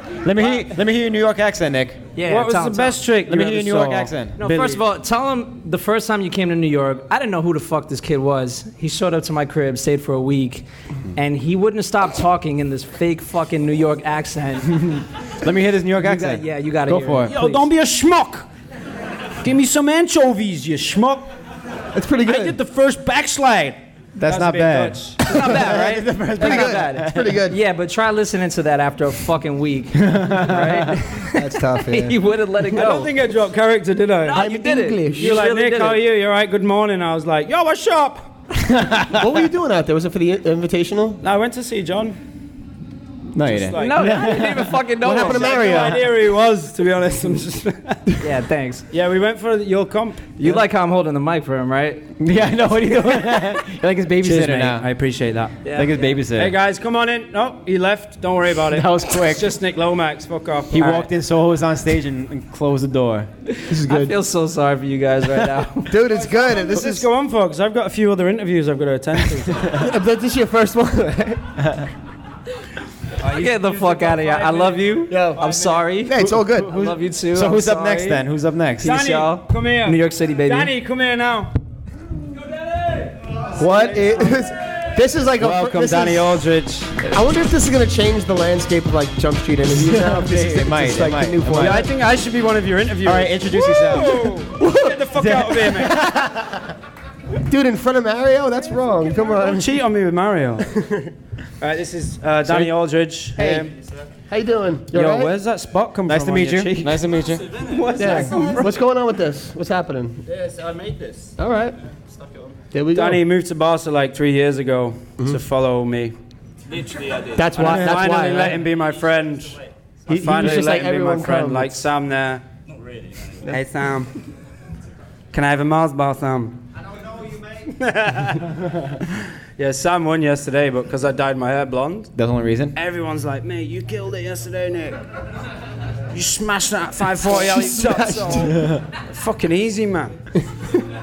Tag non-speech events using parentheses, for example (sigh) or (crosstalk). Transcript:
Let me hear. Let me hear your New York accent, Nick. Yeah, what was tell the 'em, tell 'em. best trick? Let me you hear your ever New York saw? accent. No, Billy? first of all, tell him the first time you came to New York, I didn't know who the fuck this kid was. He showed up to my crib, stayed for a week, and he wouldn't have stopped talking in this fake fucking New York accent. You Let me hear this New York got- accent. yeah, you gotta Go hear for it. Yo, don't be a schmuck. Give me some anchovies, you schmuck. That's pretty good. I did the first backslide. That's, not a bit bad. Dutch. It's not bad, right? That's pretty not good. (laughs) bad. It's pretty good. Yeah, but try listening to that after a fucking week, right? That's tough, (laughs) he (laughs) yeah. would have let it go. I don't think I dropped character, did I? No, you did English. it. You're like, really Nick, did how are it. you? You're right. Good morning. I was like, yo, what's up? what were you doing out there? Was it for the in- invitational? I went to see John. No, you didn't. Like, No, I didn't even fucking know. What happened to him. I Mario? had no idea who he was, to be honest. I'm just Yeah, thanks. yeah, we went for the- your comp. You like how I'm holding the mic for him, right? (laughs) yeah, I know. What are you doing? You're like his babysitter now. I appreciate that. Yeah. like his babysitter. Hey guys, come on in. No, he left. Don't worry about it. That was quick. It's just Nick Lomax. Fuck off. he All walked in, saw who was on stage, and, and closed the door. This is I good. feel so sorry for you guys right (laughs) now. Dude, it's good. This Let's just is go on, folks. I've got a few other interviews I've got to attend (laughs) to. this is your first one. (laughs) Get the fuck out of here. I love you. Yo. I'm sorry. Yeah, it's all good. I love you too. So I'm who's up sorry. next then? Who's up next? Danny, y'all. Danny, come here. New York City, baby. Danny, come here now. What is? (laughs) This is like a. Welcome, This Danny is, Aldridge. I wonder if this is gonna change the landscape of like Jump Street interviews (laughs) now. If this is It might, just it like might, the new it format. might. I think I should be one of your interviewers. All right, introduce yourself. Whoa. Get the (laughs) fuck out of here, man. Dude, in front of Mario? That's wrong. Come on. Don't cheat on me with Mario. (laughs) All right, this is uh, Danny Aldridge. Hey. Um, How you doing? You yo, alright? where's that spot come Nice to from? meet on your you. cheek? Nice to meet you. Where's Yeah. that come from? What's going on with this? What's happening? Yes, I made this. All right. There we go. Danny moved to Barca like three years ago to follow me. Literally, I did. That's why. I That's finally why. let him Right? be my friend. I He- he was finally just let like him be my everyone friend, comes. like Sam there. Not really. (laughs) Hey Sam, can I have a Mars bar, Sam? I don't know you, mate. (laughs) Yeah, Sam won yesterday, but because I dyed my hair blonde, That's the only reason. everyone's like, "Mate, you killed it yesterday, Nick. You smashed that (laughs) 540 alley top so fucking easy, man."